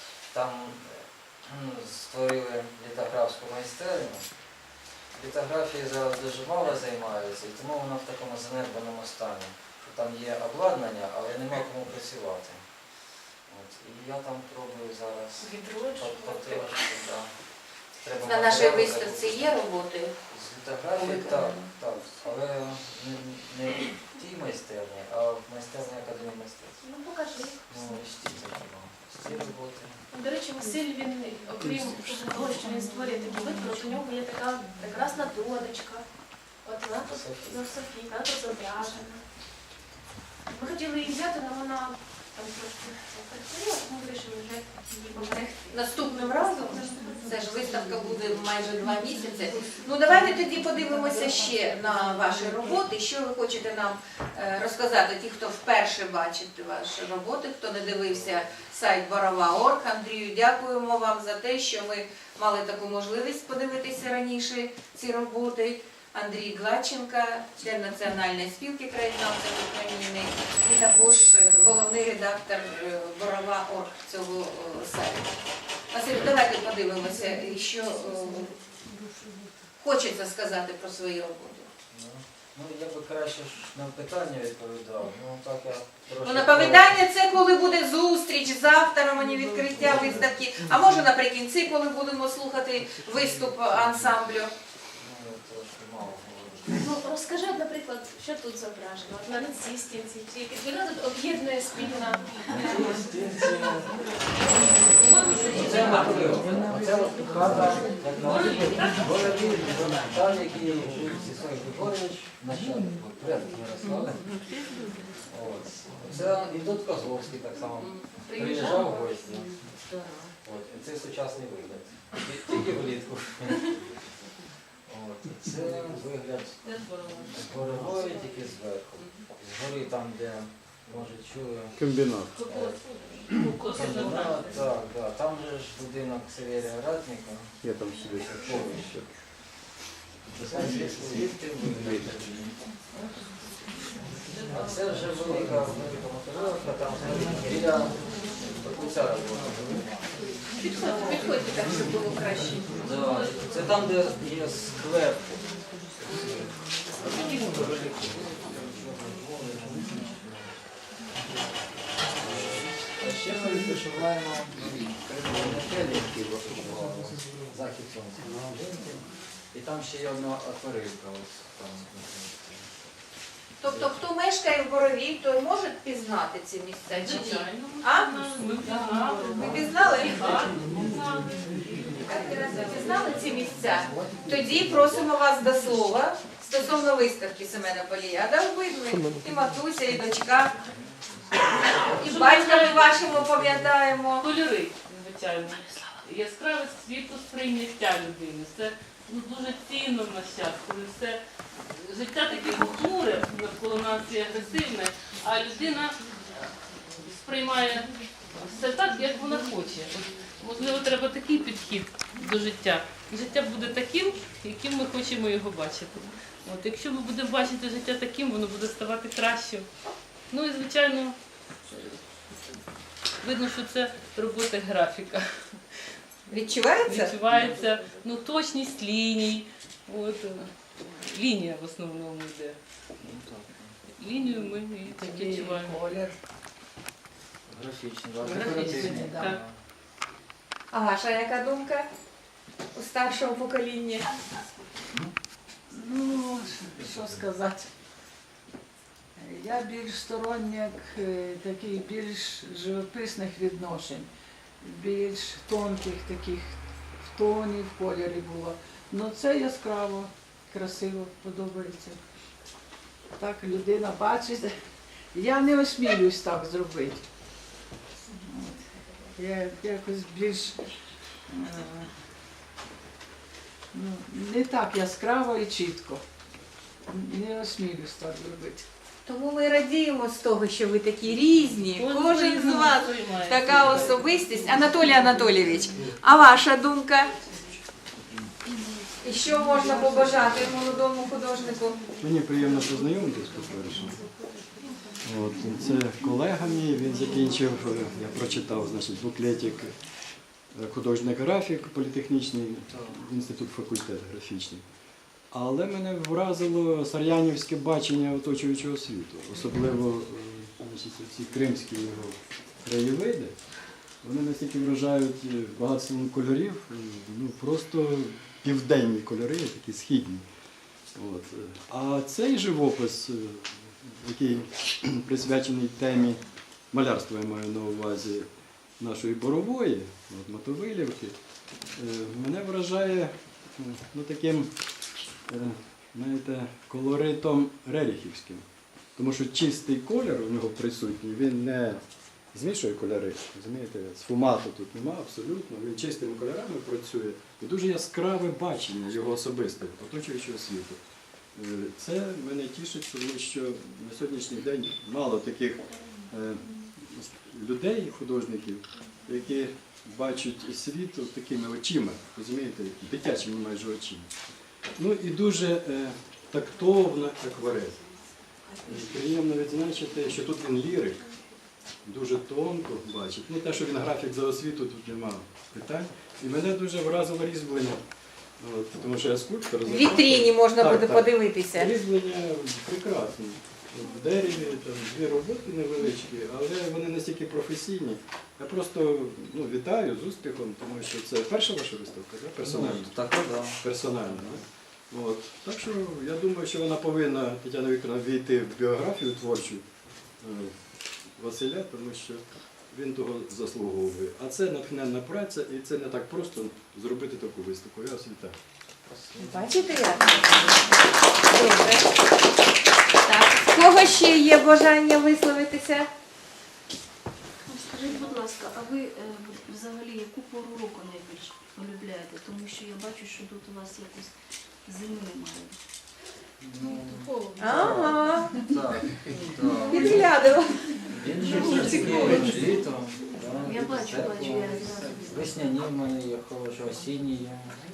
Там е, створили літографську майстерню. Літографії зараз дуже мало займаються, і тому вона в такому занедбаному стані. Там є обладнання, але нема кому працювати. От, і я там пробую зараз потрошки. Треба На нашій матеріали виставці є роботи. З літографії, так, так. Але не, не в тій майстерні, а в майстерні Академії мистецтв. Ну покажи. Ну, і треба. Ці роботи. До речі, Василь, він, окрім того, що він створює такі витвори, у нього є така прекрасна донечка. От вона тут Софія. ну, вона тут зображена. Ми хотіли її взяти, але вона там трошки захворіла, тому вирішили вже. Наступним разом, це ж виставка буде майже два місяці. Ну давайте тоді подивимося ще на ваші роботи. Що ви хочете нам е, розказати? Ті, хто вперше бачить ваші роботи, хто не дивився сайт Борова.орг. Андрію, дякуємо вам за те, що ми мали таку можливість подивитися раніше ці роботи. Андрій Гладченка, член Національної спілки краєзнавців України і також е, головний редактор е, Борова.орг цього е, сайту. Василь, давайте подивимося, що хочеться сказати про свої роботи. Ну, ну, я би краще на питання відповідав. Ну, так я трошки... Ну, наповідання це коли буде зустріч з автором, не відкриття виставки. А може наприкінці, коли будемо слухати виступ ансамблю. Ну, я трошки мало говорю. Ну, розкажи, наприклад, що тут зображено? От на цій стінці, чи вона тут об'єднує спільна. Оце мотив. Оце от хата, як на Борові, там, який жив Сісой Григорович, от, предок Ярослава. Це і тут Козловський так само приїжджав в гості. От. Це сучасний вигляд. Тільки влітку. От. Це вигляд з Борової тільки зверху. Згори там, де, може, чули. Комбінат. Так, так, так. Там же ж будинок Северія Ратника. Я там. Звідти вигляд. А це вже велика велика моторовка, там біля. Підходьте, підходьте так, щоб було краще. Да, Це там, де є склеп. А ще ми відпочиваємо захід сонця на І там ще є одна акварелька. Тобто, хто мешкає в Борові, той може пізнати ці місця чи ні? А? Ви пізнали? Пізнали ці місця? Тоді просимо вас до слова стосовно виставки Семена Полія. Да, обидві. І матуся, і дочка. І батька ми вашому пам'ятаємо. Кольори, звичайно. Яскраве світосприйняття людини. Це ну, дуже цінно в наш час, коли все життя таке похмуре, навколо нас і агресивне, а людина е, сприймає все так, як вона хоче. Можливо, треба такий підхід до життя. Життя буде таким, яким ми хочемо його бачити. От, якщо ми будемо бачити життя таким, воно буде ставати кращим. Ну і звичайно, видно, що це робота графіка. Відчувається? Відчувається ну, линий, вот От, лінія в основном йде. Лінію ми і так відчуваємо. Колір. Графічні, да, А ваша яка думка у старшего поколения? Ну, что сказать, Я більш сторонник таких більш живописных відношень. Більш тонких таких в тоні, в кольорі було. Ну це яскраво, красиво, подобається. Так людина бачить. Я не осмілююсь так зробити. Я якось більш е, ну, не так яскраво і чітко. Не осмілюсь так зробити. Тому ми радіємо з того, що ви такі різні. Кожен з вас така особистість. Анатолій Анатолійович, а ваша думка? І що можна побажати молодому художнику? Мені приємно познайомитись, по-перше. Це колега мій, він закінчив, я прочитав, значить, буклетик е, художник графік політехнічний, інститут факультет графічний. Але мене вразило сар'янівське бачення оточуючого світу, особливо е, значить, ці кримські його краєвиди. Вони настільки вражають е, багатством кольорів, е, ну просто південні кольори, такі східні. От. А цей живопис, який присвячений темі малярства, я маю на увазі нашої борової, от, Мотовилівки, мене вражає ну, таким знаєте, колоритом реріхівським. Тому що чистий колір у нього присутній, він не змішує кольори. розумієте, Сфумату тут нема абсолютно. Він чистими кольорами працює. І дуже яскраве бачення його особисте, оточуючого світу. Е, Це мене тішить, тому що на сьогоднішній день мало таких е, людей, художників, які бачать світ такими очима, розумієте, дитячими майже очима. Ну і дуже е, тактовна акварель. І Приємно відзначити, що тут він лірик, дуже тонко бачить. Ну, те, що він графік за освіту, тут нема питань. І мене дуже вразило різьблення. От, тому що я скульптор. В вітріні можна Так, буде так. подивитися. Різьблення прекрасне. В дереві там дві роботи невеличкі, але вони настільки професійні. Я просто ну, вітаю з успіхом, тому що це перша ваша виставка, да? персональна. Ну, Так, да. Персональна. да? От. Так що я думаю, що вона повинна, Тетяна Вікторовна, війти в біографію творчу е, Василя, тому що він того заслуговує. А це натхненна праця, і це не так просто зробити таку виставку. Я вас вітаю. Бачите як? Добре. Так, в кого ще є бажання висловитися? Скажіть, будь ласка, а ви е, взагалі яку пору року найбільш полюбляєте? Тому що я бачу, що тут у вас якось зими немає. Ну. Ага, так, так. підглядала. Він же все таки літом. да, Я бачу, тепло. бачу, я. Весняні в мене є хороші, осінні є.